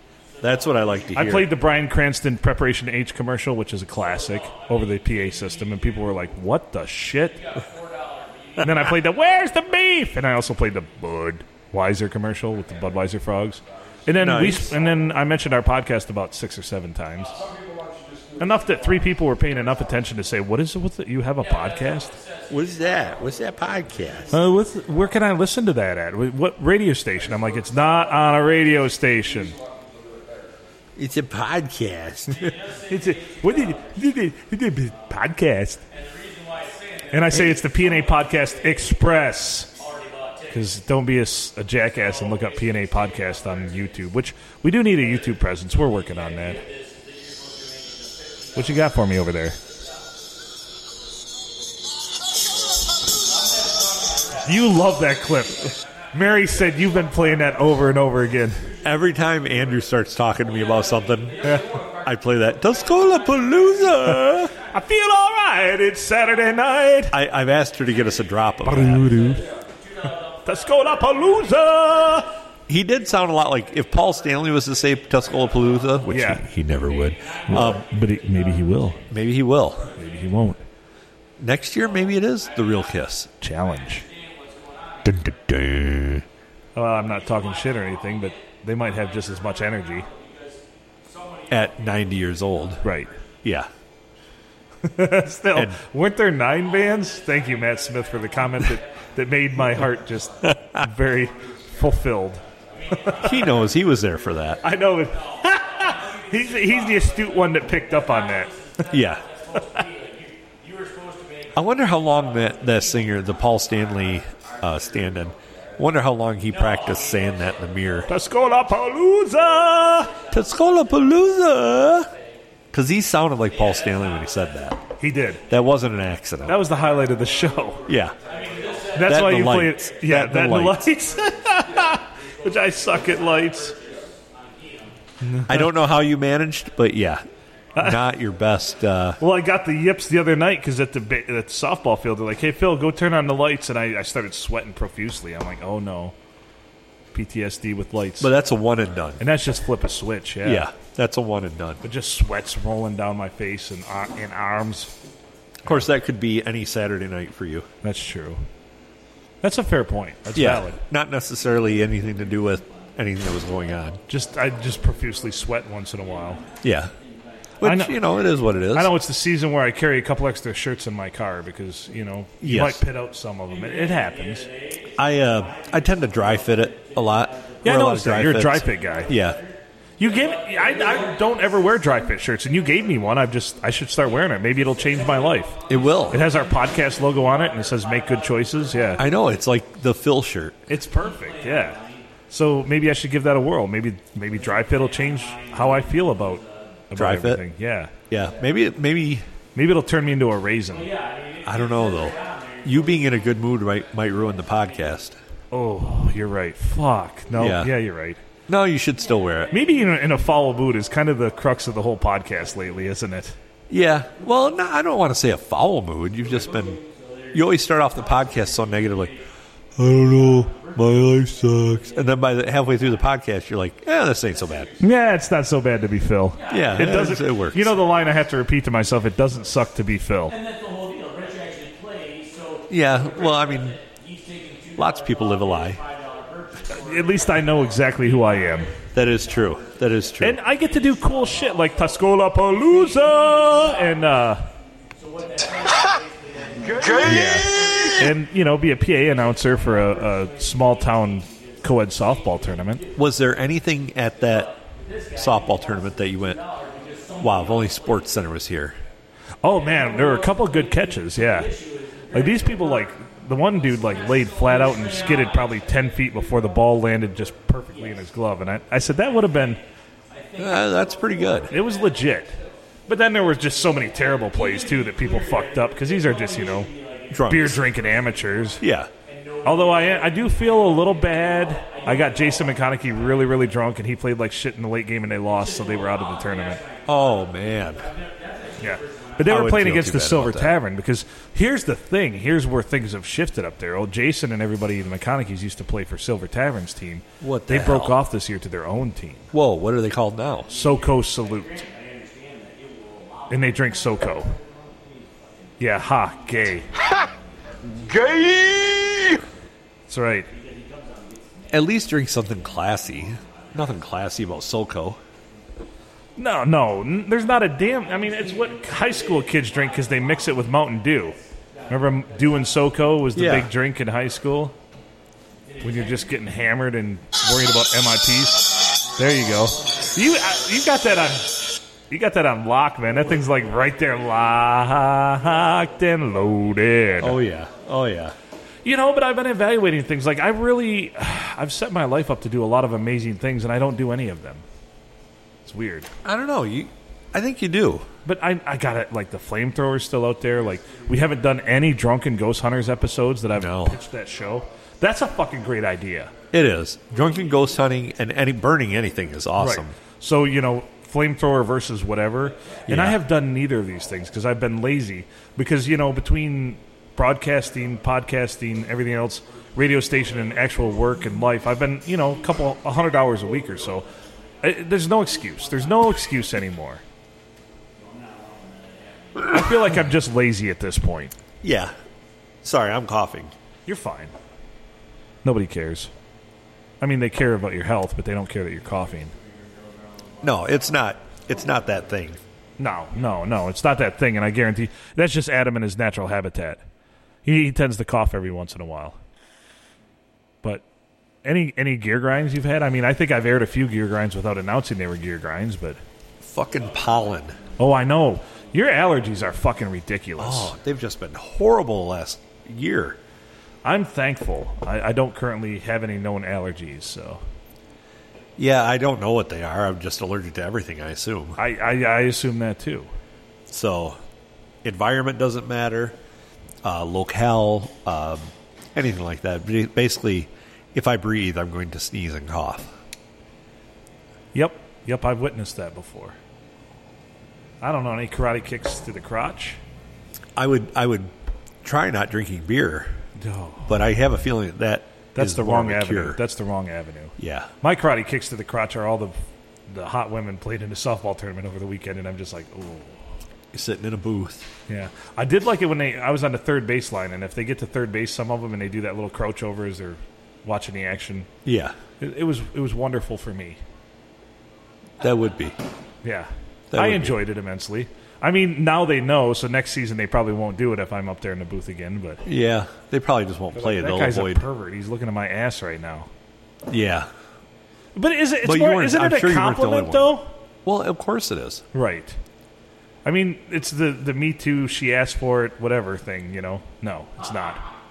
that's what i like to hear I played the Brian Cranston Preparation H commercial, which is a classic, over the PA system, and people were like, "What the shit?" and then I played the "Where's the beef?" and I also played the Budweiser commercial with the Budweiser frogs. And then Nice. we and then I mentioned our podcast about six or seven times. Enough that three people were paying enough attention to say, "What is it with the, you have a podcast? what's that what's that podcast Uh, with, where can I listen to that at? Wh- What radio station?" I'm like, "It's not on a radio station." It's a podcast. It's a what did, did, did, did, did podcast? And I say it's the PNA Podcast Express. Because don't be a, s- a jackass and look up PNA Podcast on YouTube, which we do need a YouTube presence. We're working on that. What you got for me over there? You love that clip. Mary said you've been playing that over and over again. Every time Andrew starts talking to me about something, I play that Tuscola Palooza. I feel all right. It's Saturday night. I've asked her to get us a drop of that. Let's go La Palooza. He did sound a lot like if Paul Stanley was to say Tuscola Palooza, which Yeah. he, he never would. Um, Uh, But it, maybe he will. maybe he will. Maybe he won't. Next year, maybe it is The Real Kiss. Challenge. Dun, dun, dun. Well, I'm not talking shit or anything, but they might have just as much energy. At 90 years old. Right. Yeah. Still, And- weren't there nine bands? Thank you, Matt Smith, for the comment that, that made my heart just very fulfilled. He knows he was there for that. I know. it- he's, he's the astute one that picked up on that. Yeah. I wonder how long that, that singer, the Paul Stanley uh, stand in, wonder how long he practiced saying that in the mirror. Let's go La Palooza. Tuscolapalooza! Because he sounded like Paul Stanley when he said that. He did. That wasn't an accident. That was the highlight of the show. yeah. That's That why and you the play lights. it. Yeah, That that and and the the lights. Which I suck at lights. I don't know how you managed, but yeah. Not your best. Uh, Well, I got the yips the other night because at the ba- at the softball field, they're like, "Hey, Phil, go turn on the lights," and I, I started sweating profusely. I'm like, "Oh no, PTSD with lights." but that's a one and done. and that's just flip a switch. Yeah. Yeah, that's a one and done. But just sweats rolling down my face and ar- and uh, arms. Of course, that could be any Saturday night for you. That's true. That's a fair point. That's valid. Not necessarily anything to do with anything that was going on. Just I just profusely sweat once in a while. Yeah. I Which, know- you know, it is what it is. I know it's the season where I carry a couple extra shirts in my car because you know you Yes. might pit out some of them. It, it happens. I, uh, I tend to dry fit it a lot. Yeah, I Wear a lot noticed of that. You're a dry fits. fit guy. Yeah. You gave I, I don't ever wear dry fit shirts, and you gave me one. I've just I should start wearing it. Maybe it'll change my life. It will. It has our podcast logo on it, and it says "Make Good Choices." Yeah, I know. It's like the Phil shirt. it's perfect. Yeah, so maybe I should give that a whirl. Maybe maybe dry fit will change how I feel about, about Dry fit? everything. Yeah, Yeah. Maybe, maybe, maybe it'll turn me into a raisin. I don't know though. You being in a good mood might, might ruin the podcast. Oh, you're right. Fuck. No. Yeah. yeah you're right. No, you should still wear it. Maybe in a, in a foul mood is kind of the crux of the whole podcast lately, isn't it? Yeah. Well, no, I don't want to say a foul mood. You've just been. You always start off the podcast so negatively. I don't know. My life sucks. And then by the halfway through the podcast, you're like, "Yeah, this ain't so bad." Yeah, it's not so bad to be Phil. Yeah, it doesn't. It works. You know the line I have to repeat to myself: it doesn't suck to be Phil. And that's the whole deal. Rich actually plays, so Yeah. Well, I mean, he's taking two lots of people live a lie. At least I know exactly who I am, That is true. That is true. and I get to do cool shit like Tuscola Palooza, and uh, and you know, be a PA announcer for a, a small town co-ed softball tournament. Was there anything at that softball tournament that you went? Wow, if only Sports Center was here. Oh man, there were a couple good catches. Yeah, like these people, like the one dude, like laid flat out and skidded probably ten feet before the ball landed just perfectly in his glove, and I, I said that would have been Uh, that's pretty good. it was legit. But then there was just so many terrible plays too that people fucked up because these are just you know Drunk. beer drinking amateurs. Yeah. Although I I do feel a little bad. I got Jason McConaughey really really drunk and he played like shit in the late game and they lost, so they were out of the tournament. Oh man. Yeah. But they I were would playing feel against too the bad Silver about that. Tavern because here's the thing. Here's where things have shifted up there. Old Jason and everybody in the McConaughey's used to play for Silver Tavern's team. What they the broke hell? off this year to their own team, Whoa. What are they called now? SoCo Salute, and they drink SoCo. Yeah, ha, gay. Gay! That's right. At least drink something classy. Nothing classy about Silco. No, no, n- there's not a damn. I mean, it's what high school kids drink because they mix it with Mountain Dew. Remember, doing SoCo was the Yeah. big drink in high school when you're just getting hammered and worried about MITs. There you go. You I- you got that on. You got that on lock, man. That thing's like right there, locked and loaded. yeah. Oh yeah. You know, but I've been evaluating things. Like I really, I've set my life up to do a lot of amazing things, and I don't do any of them. It's weird. I don't know. You, I think you do. But I, I got it. Like the flamethrowers still out there. Like we haven't done any drunken ghost hunters episodes that I've No. pitched that show. That's a fucking great idea. It is drunken ghost hunting and any burning anything is awesome. So you know, flamethrower versus whatever. And I Yeah. have done neither of these things because I've been lazy. Because you know, between broadcasting, podcasting, everything else, radio station, and actual work and life, I've been you know a couple a hundred hours a week or so. I, there's no excuse. There's no excuse anymore. I feel like I'm just lazy at this point. Yeah. Sorry, I'm coughing. You're fine. Nobody cares. I mean, they care about your health, but they don't care that you're coughing. No, it's not. It's not that thing. No, no, no. It's not that thing, and I guarantee that's just Adam in his natural habitat. He, he tends to cough every once in a while. But any any gear grinds you've had? I mean, I think I've aired a few gear grinds without announcing they were gear grinds, but Fucking pollen. oh, I know your allergies are fucking ridiculous. Oh, they've just been horrible last year. I'm thankful I, I don't currently have any known allergies, so Yeah, I don't know what they are. I'm just allergic to everything, I assume. I I, I assume that too. So, environment doesn't matter. Uh, locale, um, anything like that. Ba- Basically, if I breathe, I'm going to sneeze and cough. Yep, yep, I've witnessed that before. I don't know any karate kicks to the crotch. I would I would try not drinking beer, No, but I have a feeling that, that that's is the more wrong of a avenue. cure. That's the wrong avenue. yeah. My karate kicks to the crotch are all the the hot women played in a softball tournament over the weekend, and I'm just like, ooh, sitting in a booth. Yeah, I did like it when they. I was on the third baseline, and if they get to third base, some of them, and they do that little crouch over as they're watching the action. Yeah, It, it was it was wonderful for me. that would be. Yeah, That would I be- enjoyed it immensely. I mean, now they know, so next season they probably won't do it if I'm up there in the booth again. But Yeah, they probably just won't play it. that They'll guy's avoid. a pervert. He's looking at my ass right now. yeah. But is it? It's But you more, weren't- isn't I'm it sure a you weren't the only compliment though? Well, of course it is. Right. I mean, it's the the Me Too. She asked for it. Whatever thing. You know. No, Ah.